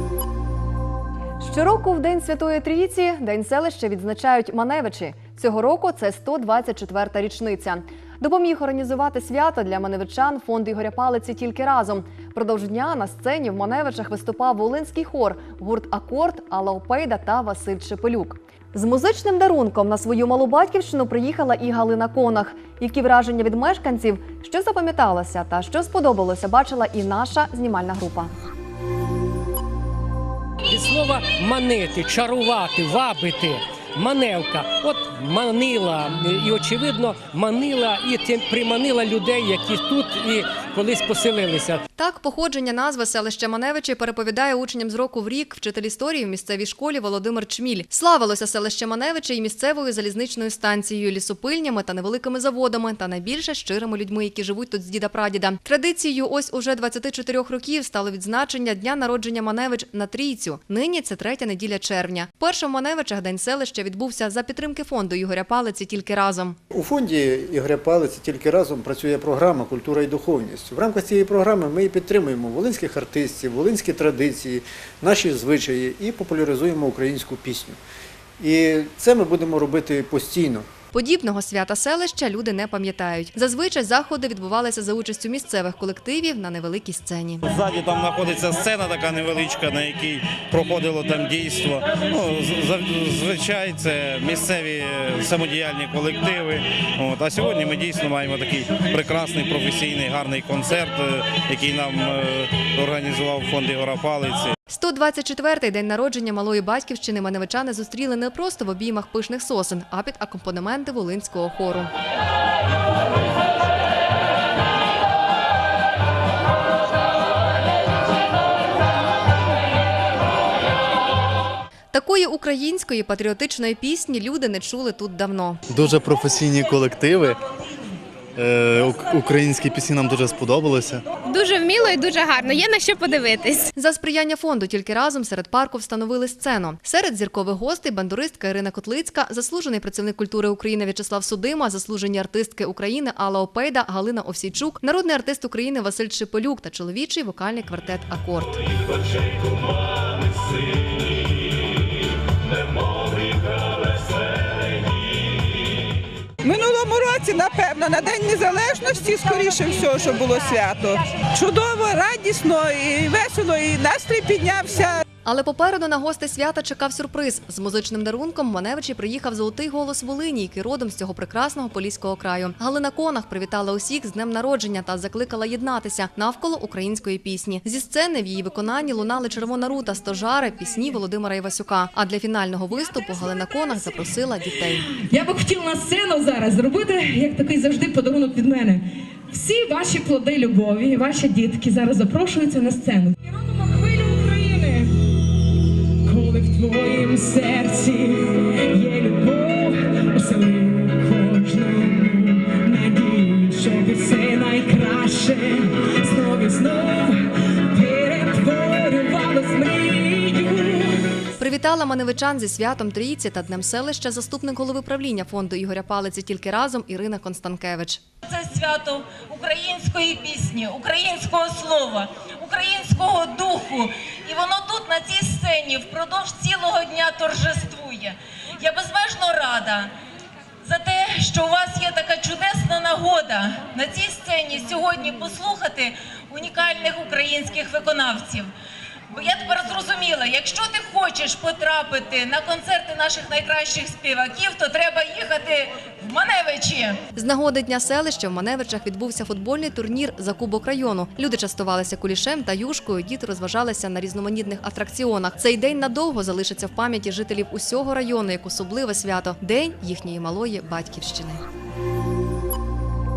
Щороку в День Святої Трійці День селища відзначають Маневичі. Цього року це 124-та річниця. Допоміг організувати свято для маневичан фонд Ігоря Палиці тільки разом. Продовж дня на сцені в Маневичах виступав волинський хор, гурт Акорд, Алла Опейда та Василь Чепелюк. З музичним дарунком на свою малу батьківщину приїхала і Галина Конах. Які враження від мешканців, що запам'яталося та що сподобалося, бачила і наша знімальна група. Від слова манити, чарувати, вабити. Маневка, от манила, і очевидно, манила і приманила людей, які тут і колись поселилися. Так, походження назви селища Маневичі переповідає учням з року в рік вчитель історії в місцевій школі Володимир Чміль. Славилося селище Маневичі і місцевою залізничною станцією, лісопильнями та невеликими заводами, та найбільше щирими людьми, які живуть тут з діда прадіда. Традицією ось уже 24 років стало відзначення дня народження Маневич на трійцю. Нині це третя неділя червня. Першим в Маневичах день селища відбувся за підтримки фонду Ігоря Палиці тільки разом. У фонді Ігоря Палиці тільки разом працює програма Культура і духовність. В рамках цієї програми ми підтримуємо волинських артистів, волинські традиції, наші звичаї і популяризуємо українську пісню. І це ми будемо робити постійно. Подібного свята селища люди не пам'ятають. Зазвичай заходи відбувалися за участю місцевих колективів на невеликій сцені. Ззаді там знаходиться сцена така невеличка, на якій проходило там дійство. Ну, з- зазвичай це місцеві самодіяльні колективи. От. А сьогодні ми дійсно маємо такий прекрасний професійний гарний концерт, е, який нам е, організував фонд Ігора Палиці. 124-й день народження малої батьківщини маневичани зустріли не просто в обіймах пишних сосен, а під акомпанементи волинського хору. Такої української патріотичної пісні люди не чули тут давно. Дуже професійні колективи. Е, Українські пісні нам дуже сподобалися. Дуже і дуже гарно. Є на що подивитись. За сприяння фонду тільки разом серед парку встановили сцену. Серед зіркових гостей бандуристка Ірина Котлицька, заслужений працівник культури України В'ячеслав Судима, заслужені артистки України Алла Опейда, Галина Овсійчук, народний артист України Василь Шипелюк та чоловічий вокальний квартет Акорд. Році, напевно, на День Незалежності, скоріше всього, що було свято. Чудово, радісно і весело, і настрій піднявся. Але попереду на гостей свята чекав сюрприз. З музичним дарунком Маневичі приїхав золотий голос Волині, який родом з цього прекрасного поліського краю. Галина Конах привітала усіх з днем народження та закликала єднатися навколо української пісні. Зі сцени в її виконанні лунали червона рута, стожари, пісні Володимира Івасюка. А для фінального виступу Галина Конах запросила дітей. Я би хотіла на сцену зараз зробити, як такий завжди подарунок від мене. Всі ваші плоди любові, ваші дітки зараз запрошуються на сцену. В твоїм серці є любов, осели кожному надію, щоб все найкраще знов і знов перетворювалось мрію. Привітала маневичан зі святом Трійці та Днем селища заступник голови правління фонду Ігоря Палиці тільки разом Ірина Констанкевич. Це свято української пісні, українського слова, українського духу. І воно тут, на цій сцені, впродовж цілого дня торжествує. Я безмежно рада за те, що у вас є така чудесна нагода на цій сцені сьогодні послухати унікальних українських виконавців. Бо я тепер зрозуміла, якщо ти хочеш потрапити на концерти наших найкращих співаків, то треба їхати в Маневичі. З нагоди Дня селища в Маневичах відбувся футбольний турнір за Кубок району. Люди частувалися кулішем та юшкою, діти розважалися на різноманітних атракціонах. Цей день надовго залишиться в пам'яті жителів усього району як особливе свято день їхньої малої батьківщини.